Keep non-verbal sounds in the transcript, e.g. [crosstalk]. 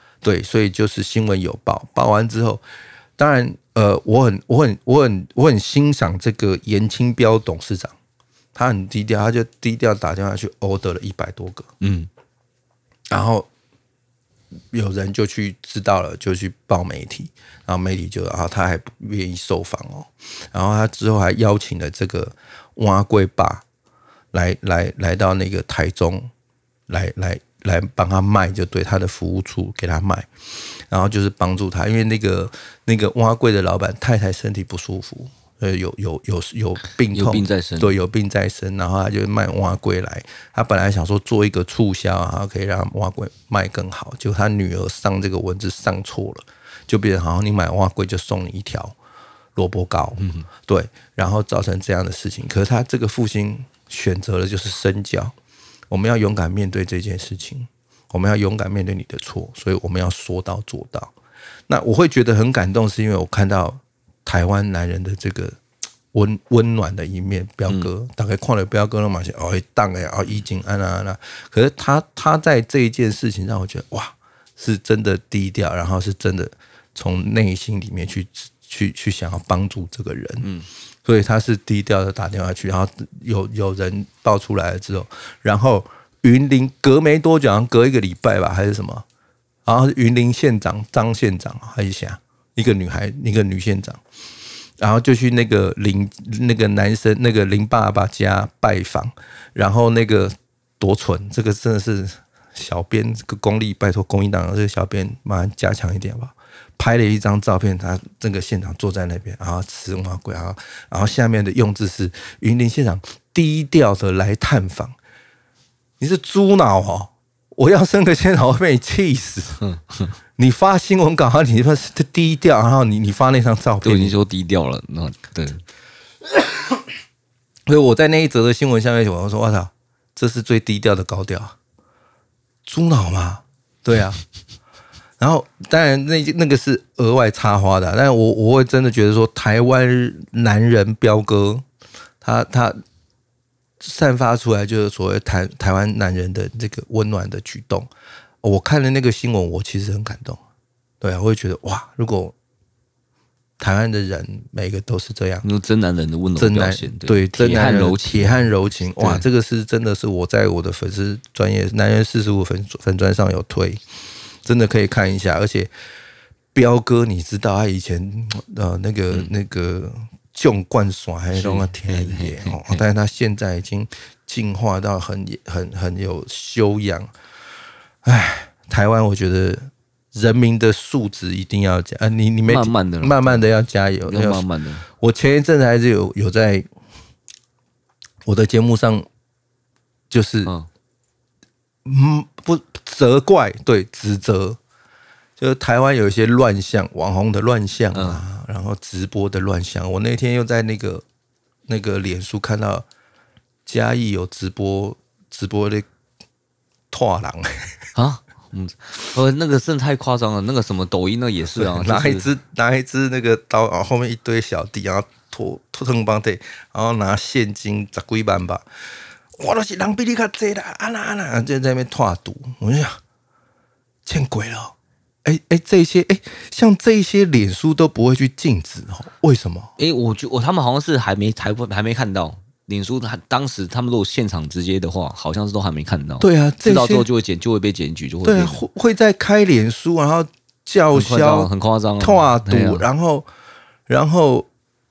对，所以就是新闻有报，报完之后，当然，呃，我很我很我很我很欣赏这个严清标董事长，他很低调，他就低调打电话去 order 了一百多个，嗯，然后有人就去知道了，就去报媒体，然后媒体就，然后他还不愿意受访哦，然后他之后还邀请了这个蛙贵爸来来来到那个台中，来来来帮他卖，就对他的服务处给他卖，然后就是帮助他，因为那个那个蛙贵的老板太太身体不舒服。呃，有有有有病痛，有病在身，对，有病在身，然后他就卖蛙龟来。他本来想说做一个促销啊，然后可以让蛙龟卖更好，结果他女儿上这个文字上错了，就变成好像你买蛙龟就送你一条萝卜糕，嗯，对，然后造成这样的事情。可是他这个父亲选择的就是身教，我们要勇敢面对这件事情，我们要勇敢面对你的错，所以我们要说到做到。那我会觉得很感动，是因为我看到台湾男人的这个温温暖的一面。彪哥，大概看了彪哥那马些哦，会当哎，哦，衣锦安啊安啊。可是他他在这一件事情让我觉得哇，是真的低调，然后是真的从内心里面去去去想要帮助这个人。嗯，所以他是低调的打电话去，然后有有人爆出来了之后，然后云林隔没多久，好像隔一个礼拜吧，还是什么。然后是云林县长张县长还是谁啊？一个女孩，一个女县长，然后就去那个林那个男生那个林爸爸家拜访，然后那个多蠢，这个真的是小编这个功力，拜托公民党的这个小编马上加强一点吧。拍了一张照片，他这个县长坐在那边，然后吃蛙龟，然后然后下面的用字是云林县长低调的来探访，你是猪脑哦！我要生个县长会被你气死。你发新闻稿，然后你他妈是低调，然后你你发那张照都片已，经说低调了，那对，所以我在那一则的啊新闻下面写，我说：“我操，这是最低调的高调，猪脑嘛，对啊。 [laughs] 然后，当然那那个是额外插花的啊，但是我我会真的觉得说，台湾男人彪哥，他他散发出来就是所谓台台湾男人的这个温暖的举动。我看了那个新闻，我其实很感动。对啊，我会觉得哇，如果台湾的人每个都是这样，那种真男人的温柔真表男现，对真铁男汉人柔情铁，汉柔情，哇，对这个是真的是我在我的粉丝专业男人四十五粉粉砖上有推，真的可以看一下。而且彪哥，你知道他以前呃那个、嗯那个旧灌耍还弄个天野哦，但是他现在已经进化到很很很有修养。唉，台湾我觉得人民的素质一定要加，呃，你你没慢慢地啦慢慢的要加油，要慢慢的，我前一阵子还是有有在我的节目上，就是嗯，嗯不责怪，对指责，就是台湾有一些乱象，网红的乱象啊，然后直播的乱象。我那天又在那个那个脸书看到嘉义有直播直播的拓郎，啊，嗯，呃，那个真的太夸张了，那个什么抖音那也 [laughs] 是啊，拿就一是只拿一只那个刀，然后后面一堆小弟，然后拖拖藤帮队，然后拿现金十几万吧，我都是人比你较济啦，啊啦啊啦，就在那边拓赌，我就想见鬼了哦。哎哎，这些哎，像这些脸书都不会去禁止哦，为什么？诶，我觉我他们好像是还没还不还没看到，脸书他当时他们如果现场直接的话，好像是都还没看到。对啊这知道些之后就会检就会被检举，就会对被啊，会会在开脸书，然后叫很夸张啊嚣很夸张啊，拓对啊赌，然后然后